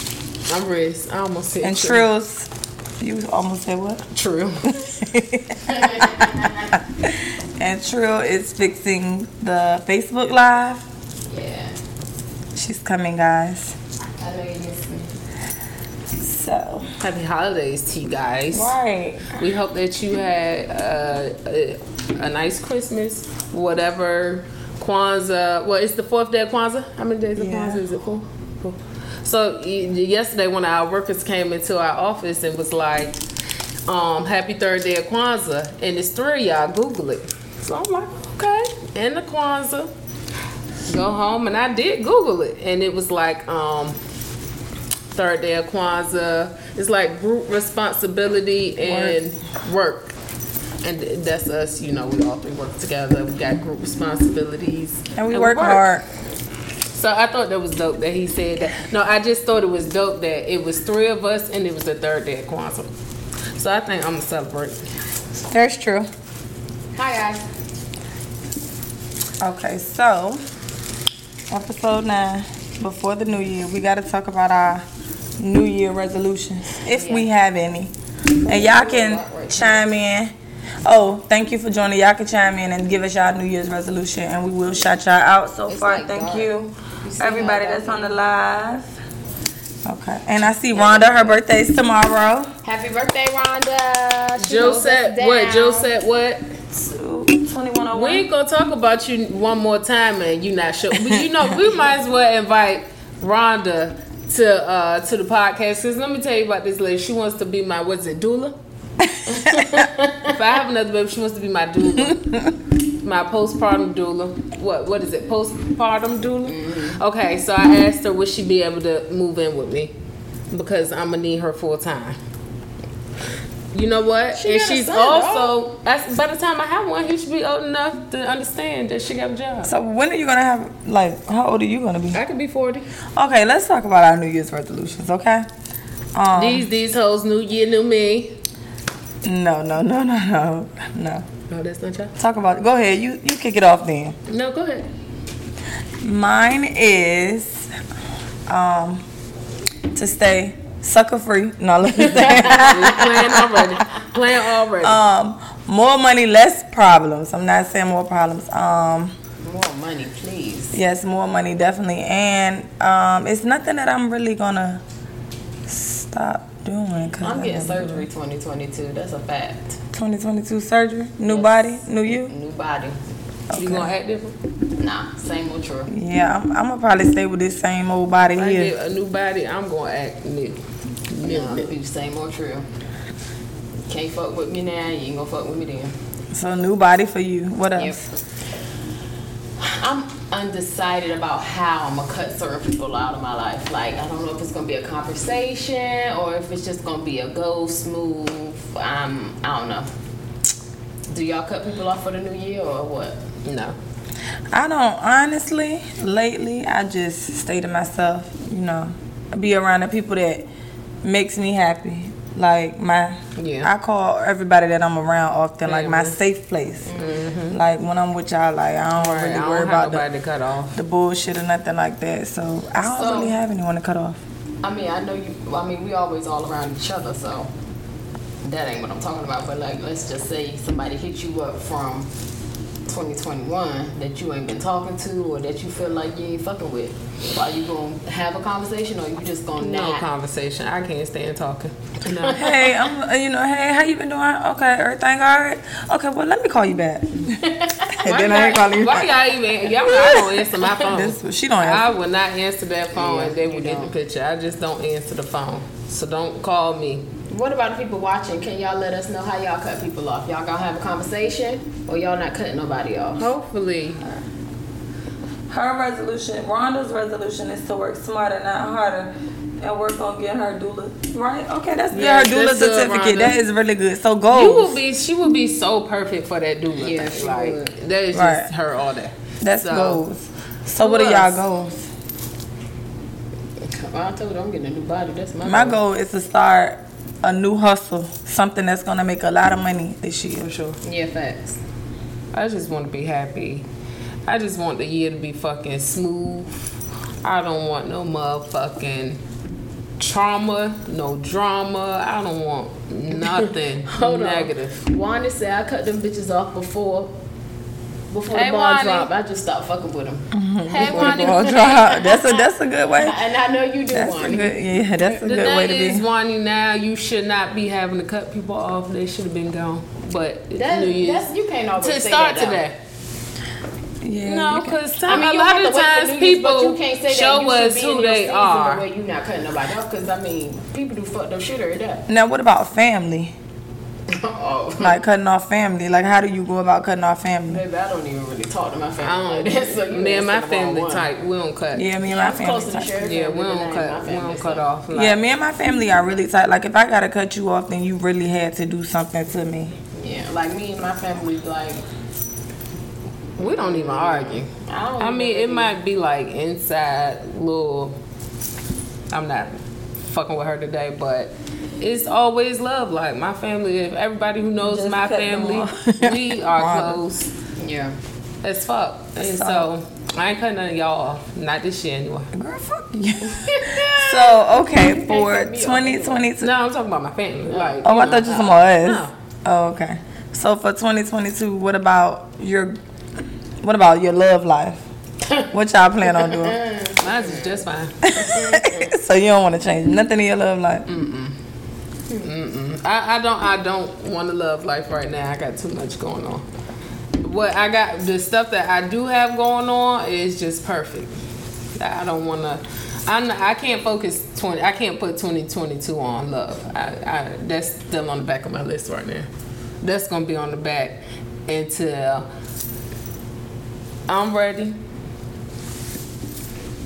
I'm Riz. I almost said And true. Trills. You almost said what? True. And Trill is fixing the Facebook Live. Yeah, She's coming, guys. I know you miss me. So. Happy holidays to you guys. Right. We hope that you had uh, a, a nice Christmas, whatever Kwanzaa. Well, it's the fourth day of Kwanzaa. How many days of Yeah. Kwanzaa is it? Four. Four. So yesterday, one of our workers came into our office and was like, um, "Happy third day of Kwanzaa," and it's three of y'all. Google it. So I'm like, okay, and the Kwanzaa. Go home, and I did Google it, and it was like, um, third day of Kwanzaa. It's like group responsibility and work. And that's us, you know, we all three work together. We got group responsibilities. And we work hard. So I thought that was dope that he said that. No, I just thought it was dope that it was three of us and it was the third day of Kwanzaa. So I think I'm gonna celebrate. That's true. Hi guys. Okay, so episode nine, before the new year, we got to talk about our new year resolutions, if we have any. And y'all can chime in. Oh, thank you for joining. Y'all can chime in and give us y'all New Year's resolution, and we will shout y'all out. So It's far, like thank dark. you, You everybody that's on the live. Okay, and I see Rhonda. Her birthday's tomorrow. Happy birthday, Rhonda. She Joe holds said what? down. Joe said what? Twenty-one oh We ain't gonna talk about you one more time and you not sure. But you know, we might as well invite Rhonda to uh to the podcast. Cause let me tell you about this lady. She wants to be my what's it, doula? If I have another baby, she wants to be my doula. my postpartum doula. What what is it? Postpartum doula? Okay, so I asked her would she be able to move in with me? Because I'm gonna need her full time. You know what? She and she's son, also by the time I have one, he should be old enough to understand that she got a job. So when are you gonna have? Like, how old are you gonna be? I could be forty. Okay, let's talk about our New Year's resolutions. Okay. Um, These these hoes, new year, new me. No, no, no, no, no, no. No, that's not y'all. Talk about. Go ahead. You you kick it off then. No, go ahead. Mine is um to stay sucker free. No, let me say. Playing already. Playing already. um, more money, less problems. I'm not saying more problems. Um, More money, please. yes, more money definitely, and um, it's nothing that I'm really gonna stop doing. Cause I'm getting surgery 2022. That's a fact. 2022 surgery, new Yes. body, new you. New body. You gonna act different? Nah, same old true. Yeah, I'm, I'm gonna probably stay with this same old body I here. get a new body. I'm gonna act new. New. Nah, be the same old true. Can't fuck with me now. You ain't gonna fuck with me then. So new body for you. What Yep. Else? I'm undecided about how I'm gonna cut certain people out of my life. Like I don't know if it's gonna be a conversation or if it's just gonna be a go smooth. Um, I don't know. Do y'all cut people off for the new year or what? No. I don't honestly. Lately, I just stay to myself. You know, be around the people that makes me happy. Like my, Yeah. I call everybody that I'm around often like my mm-hmm. safe place. Mm-hmm. Like when I'm with y'all, like I don't Right, really I worry don't about have the, nobody to cut off. the bullshit or nothing like that. So I don't So- really have anyone to cut off. I mean, I know you. I mean, we always all around each other, so that ain't what I'm talking about. But like, let's just say somebody hit you up from 2021 that you ain't been talking to, or that you feel like you ain't fucking with. Are you gonna have a conversation, or you just gonna No not? conversation. I can't stand talking. No. hey, I'm, you know, hey, how you been doing? Okay, everything all right? Okay, well, let me call you back. and Why then I ain't calling you Why back. y'all even? Y'all, I don't answer my phone. This, she don't I answer. would not answer that phone Yeah, and they you would get the picture. I just don't answer the phone. So don't call me. What about the people watching? Can y'all let us know how y'all cut people off? Y'all gonna have a conversation, or y'all not cutting nobody off? Hopefully. Her resolution, Rhonda's resolution is to work smarter, not harder, and work on getting her doula. Right? Okay, that's good. Yes, her doula that's good, certificate. Rhonda. that is really good. So You goals. will be she would be so perfect for that doula Yeah, thing. she like would. that is Right. just her all day. That's So, goals. So who what are y'all else? goals? I told you I'm getting a new body. That's my My goal. goal is to start a new hustle, something that's gonna make a lot of money this year. For sure. Yeah, facts. I just want to be happy. I just want the year to be fucking smooth. I don't want no motherfucking trauma, no drama. I don't want nothing Hold negative. on. Wanda said I cut them bitches off before before Hey, the ball Wanda. dropped. I just stopped fucking with them. Hey, Ball Wani. drop. That's a that's a good way. And I know you do, That's a good yeah. That's a The good way thing to is, be. Wani, now you should not be having to cut people off. They should have been gone. But That, New Year's that's, you can't always to say start that, today. Yeah. No, because I mean, a you lot have of to wait for times New Year's, people you can't say show that you us who they season are. The way you not cutting nobody off, because I mean, people do fucked up shit or every day. Now, what about family? Oh, Like cutting off family. Like, how do you go about cutting off family? baby, I don't even really talk to my family. I family don't. like that. So you me and my asking the wrong family one. type, we don't cut. Yeah, me and my I'm close to family. the tight. sheriff. Yeah, we don't cut. We don't cut off. Like, Yeah, me and my family are really tight. Like, if I gotta cut you off, then you really had to do something to me. Yeah, like me and my family, like we don't even argue. I don't. I even mean, it might be like inside little. I'm not fucking with her today, but it's always love. Like my family, if everybody who knows Just my family, we are close Yeah. as fuck. And so I ain't cutting none of y'all off. Not this year anyway. Girl, fuck you. so, okay, for cut me off anyway. 2022. No, I'm talking about my family. Like, Oh, I know, thought you were talking about us. No. Oh, okay. So for 2022, what about your what about your love life? What y'all plan on doing? Mine's just fine. so you don't want to change nothing in your love life. I, I don't I don't want to love life right now. I got too much going on. What I got the stuff that I do have going on is just perfect. I don't want to. I'm I can't focus twenty. I can't put twenty twenty two on love. I, I that's still on the back of my list right now. That's gonna be on the back until I'm ready.